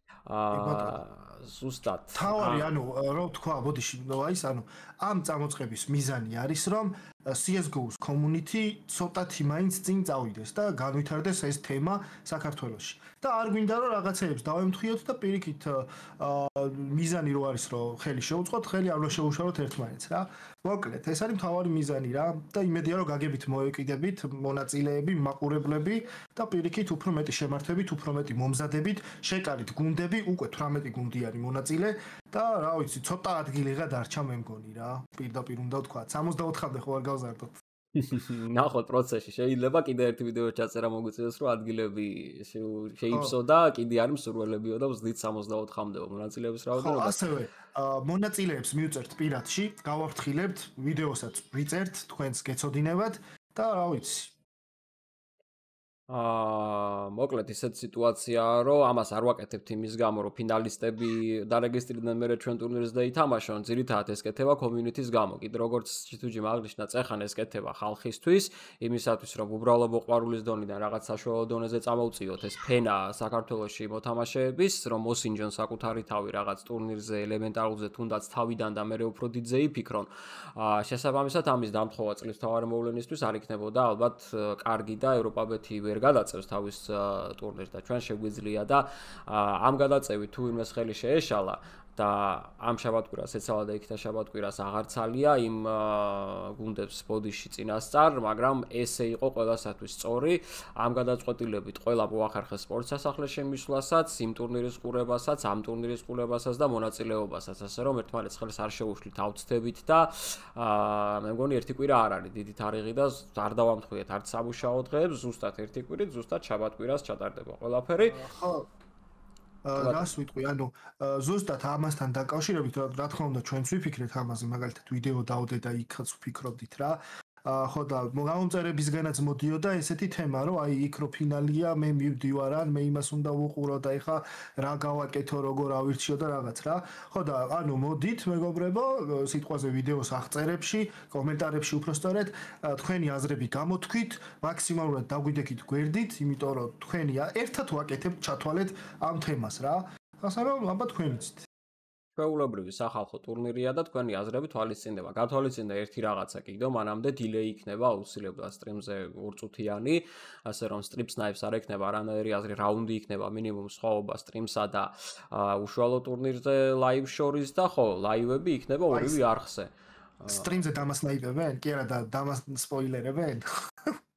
აა ზუსტად. თავი ანუ რო თქვა, ბოდიში, აი ეს ანუ ამ წამოწყების მიზანი არის რომ CS:GO-ს community ცოტათი მაინც წინ წავიდეს და განვითარდეს ეს თემა საქართველოში. და არ გვინდა რომ რაღაცეებს დავემთხიოთ და პირიქით მიზანი რო არის რომ ხელი შეუწყოთ, ხელი არ შეუშალოთ ერთმანეთს რა. მოკლედ, ეს არის მთავარი მიზანი რა და იმედია რომ გაგებით მოეკიდებით მონაწილეები, მაყურებლები და პირიქით უფრო მეტი შემართებით, უფრო მეტი მომზადებით, შეკარით გუნდები, უკვე 18 გუნდი არის მონაწილე და რა ვიცი, ცოტა ადგილიღა დარჩა მე მგონი რა. პირდაპირ უნდა ვთქვა 64-მდე ხო არ გავზარდოთ. ნახოთ პროცესში. შეიძლება კიდე ერთი ვიდეო ჩაწერა მოგვიწევს რომ ადგილები შეიფსო და კიდე არის მსურველებიო და ვზდით 64-მდე მონაწილეების რაოდენობა. ხო ასევე მონაწილეებს მივწერთ პირადში გავაფრთხილებთ ვიდეოსაც ვიწერთ თქვენს გეცოდინებათ და რა ვიცი აა მოკლედ ისეთ სიტუაციაა რომ ამას არ ვაკეთებთ იმის გამო რომ ფინალისტები დარეგისტრირდნენ მე ჩვენ ტურნირს და ითამაშონ ძირითადად ეს კეთება community-ს გამო. კიდე როგორც ჩიტუჯი მაგნიშნა წეხან ეს კეთება ხალხისთვის იმისათვის რომ უბრალო მოყვარულის დონიდან რაღაც საშუალო დონეზე წამოუწიოთ ეს ფენა საქართველოსში მოთამაშეების რომ მოსინჯონ საკუთარი თავი რაღაც ტურნირზე ელემენტარულზე თუნდაც თავიდან და მე უფრო დიდზე იფიქრონ. აა შესაბამისად ამის დამთხოვა წლის თავარი მოვლენისთვის არ იქნებოდა ალბათ კარგი და ევროპაბეთი ვერ გადაწევს თავის ტურნირს და ჩვენ შეგვიძლია და ამ გადაწევით თუ იმეს ხელი შეეშალა და ამ შაბათკვირას ეცალა და იქთა შაბათკვირას აღარცალია იმ გუნდებს ბოდიში წინასწარ, მაგრამ ესე იყო ყველასათვის სწორი. ამ გადაწყვეტილებით ყველა მოახერხეს სპორტ სასახლეს შემისვლასაც, იმ ტურნირის ყურებასაც, ამ ტურნირის ყურებასაც და მონაწილეობასაც, ასე რომ ერთმანეთს ხელს არ შეუშლით აუცდებით და მე მგონი ერთი კვირა არ არის დიდი თარიღი და არ დავამთხვიეთ არც სამუშაო დღეებს, ზუსტად ერთი კვირით, ზუსტად შაბათკვირას ჩატარდება ყველაფერი. ხო რას ვიტყვი, ანუ ზუსტად ამასთან დაკავშირებით, რა თქმა უნდა, ჩვენც ვიფიქრეთ ამაზე, მაგალითად ვიდეო დავდე და იქაც ვფიქრობდით რა. ხო და გამომწერებისგანაც მოდიოდა ესეთი თემა, რომ აი იქ რო ფინალია, მე მივდივარ ან მე იმას უნდა ვუყურო და ეხა რა გავაკეთო, როგორ ავირჩიო და რაღაც რა. ხო და ანუ მოდით მეგობრებო, სიტყვაზე ვიდეოს აღწერებში, კომენტარებში უფრო სწორედ თქვენი აზრები გამოთქვით, მაქსიმალურად დაგვიდექით გვერდით, იმიტომ რომ თქვენია ერთად ვაკეთებ ჩათვალეთ ამ თემას რა. ასე რომ აბა თქვენიც ჩვეულებრივი სახალხო ტურნირია და თქვენი აზრები თვალისწინდება. გათვალისწინდა ერთი რაღაცა კიდო, მანამდე დილეი იქნება აუცილებლად სტრიმზე ორწუთიანი, ასე რომ სტრიმ სნაიპს არ ექნება არანაირი აზრი, რაუნდი იქნება მინიმუმ სხვაობა სტრიმსა და უშუალო ტურნირზე ლაივ შორის და ხო, ლაივები იქნება ორივე არხზე. სტრიმზე დამასნაიპებენ? კი არა და დამას სპოილერებენ?